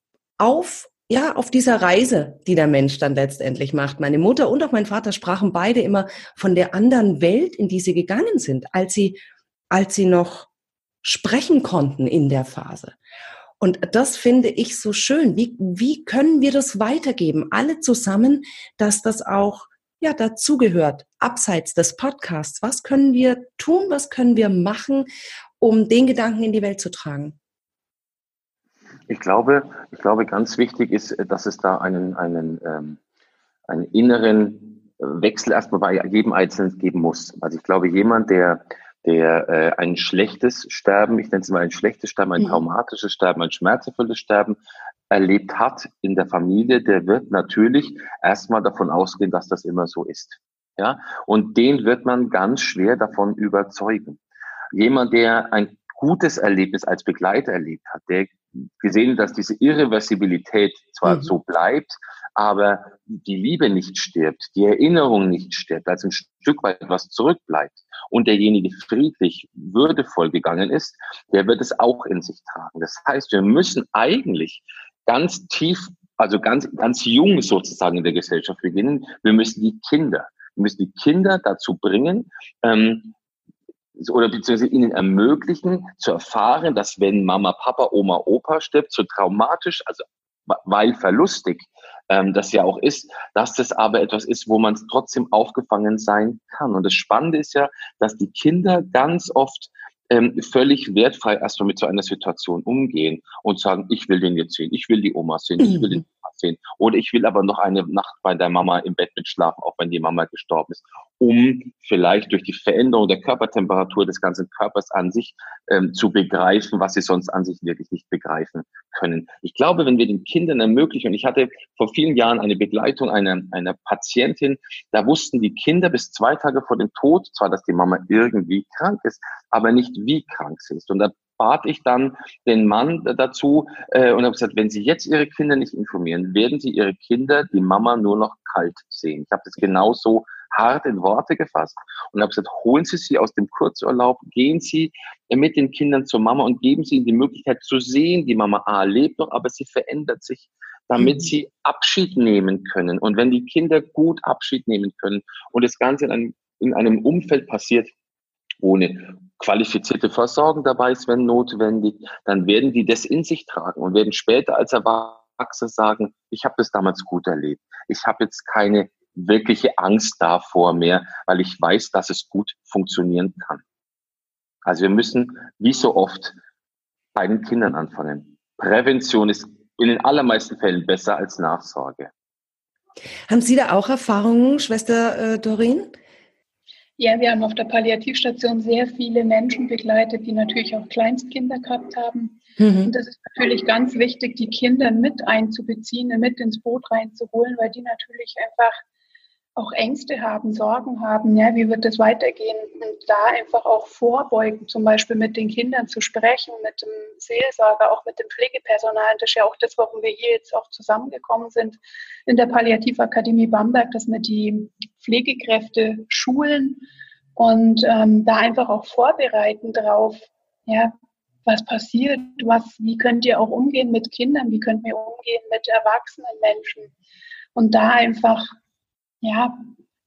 auf ja, auf dieser Reise, die der Mensch dann letztendlich macht. Meine Mutter und auch mein Vater sprachen beide immer von der anderen Welt, in die sie gegangen sind, als sie, als sie noch sprechen konnten in der Phase. Und das finde ich so schön. Wie, wie können wir das weitergeben? Alle zusammen, dass das auch ja, dazugehört, abseits des Podcasts. Was können wir tun? Was können wir machen, um den Gedanken in die Welt zu tragen? Ich glaube, ich glaube, ganz wichtig ist, dass es da einen, einen, ähm, einen inneren Wechsel erstmal bei jedem Einzelnen geben muss. Also ich glaube, jemand, der, der äh, ein schlechtes Sterben, ich nenne es mal ein schlechtes Sterben, ein mhm. traumatisches Sterben, ein schmerzerfülltes Sterben erlebt hat in der Familie, der wird natürlich erstmal davon ausgehen, dass das immer so ist. Ja, und den wird man ganz schwer davon überzeugen. Jemand, der ein gutes Erlebnis als Begleiter erlebt hat, der gesehen, dass diese Irreversibilität zwar mhm. so bleibt, aber die Liebe nicht stirbt, die Erinnerung nicht stirbt, also ein Stück weit was zurückbleibt und derjenige friedlich, würdevoll gegangen ist, der wird es auch in sich tragen. Das heißt, wir müssen eigentlich ganz tief, also ganz, ganz jung sozusagen in der Gesellschaft beginnen. Wir müssen die Kinder, wir müssen die Kinder dazu bringen, ähm, oder beziehungsweise ihnen ermöglichen zu erfahren, dass wenn Mama, Papa, Oma, Opa stirbt, so traumatisch, also weil verlustig ähm, das ja auch ist, dass das aber etwas ist, wo man trotzdem aufgefangen sein kann. Und das Spannende ist ja, dass die Kinder ganz oft ähm, völlig wertfrei erstmal mit so einer Situation umgehen und sagen, ich will den jetzt sehen, ich will die Oma sehen, ich will den Papa sehen. Oder ich will aber noch eine Nacht bei der Mama im Bett mitschlafen, auch wenn die Mama gestorben ist, um vielleicht durch die Veränderung der Körpertemperatur des ganzen Körpers an sich ähm, zu begreifen, was sie sonst an sich wirklich nicht begreifen können. Ich glaube, wenn wir den Kindern ermöglichen, und ich hatte vor vielen Jahren eine Begleitung einer, einer Patientin, da wussten die Kinder bis zwei Tage vor dem Tod zwar, dass die Mama irgendwie krank ist, aber nicht wie krank sie ist. Und da bat ich dann den Mann dazu äh, und habe gesagt, wenn Sie jetzt Ihre Kinder nicht informieren, werden Sie Ihre Kinder die Mama nur noch kalt sehen. Ich habe das genauso hart in Worte gefasst und habe gesagt, holen Sie sie aus dem Kurzurlaub, gehen Sie mit den Kindern zur Mama und geben Sie ihnen die Möglichkeit zu sehen, die Mama A lebt noch, aber sie verändert sich damit mhm. sie Abschied nehmen können. Und wenn die Kinder gut Abschied nehmen können und das Ganze in einem, in einem Umfeld passiert, ohne qualifizierte Versorgung dabei ist, wenn notwendig, dann werden die das in sich tragen und werden später als Erwachsene sagen, ich habe das damals gut erlebt. Ich habe jetzt keine wirkliche Angst davor mehr, weil ich weiß, dass es gut funktionieren kann. Also wir müssen, wie so oft, bei den Kindern anfangen. Prävention ist in den allermeisten Fällen besser als Nachsorge. Haben Sie da auch Erfahrungen, Schwester äh, Dorin? Ja, wir haben auf der Palliativstation sehr viele Menschen begleitet, die natürlich auch Kleinstkinder gehabt haben. Mhm. Und das ist natürlich ganz wichtig, die Kinder mit einzubeziehen, mit ins Boot reinzuholen, weil die natürlich einfach auch Ängste haben, Sorgen haben, ja, wie wird das weitergehen und da einfach auch vorbeugen, zum Beispiel mit den Kindern zu sprechen, mit dem Seelsorger, auch mit dem Pflegepersonal. Das ist ja auch das, warum wir hier jetzt auch zusammengekommen sind in der Palliativakademie Bamberg, dass wir die Pflegekräfte schulen und ähm, da einfach auch vorbereiten drauf, ja, was passiert, was, wie könnt ihr auch umgehen mit Kindern, wie könnt ihr umgehen mit erwachsenen Menschen und da einfach ja,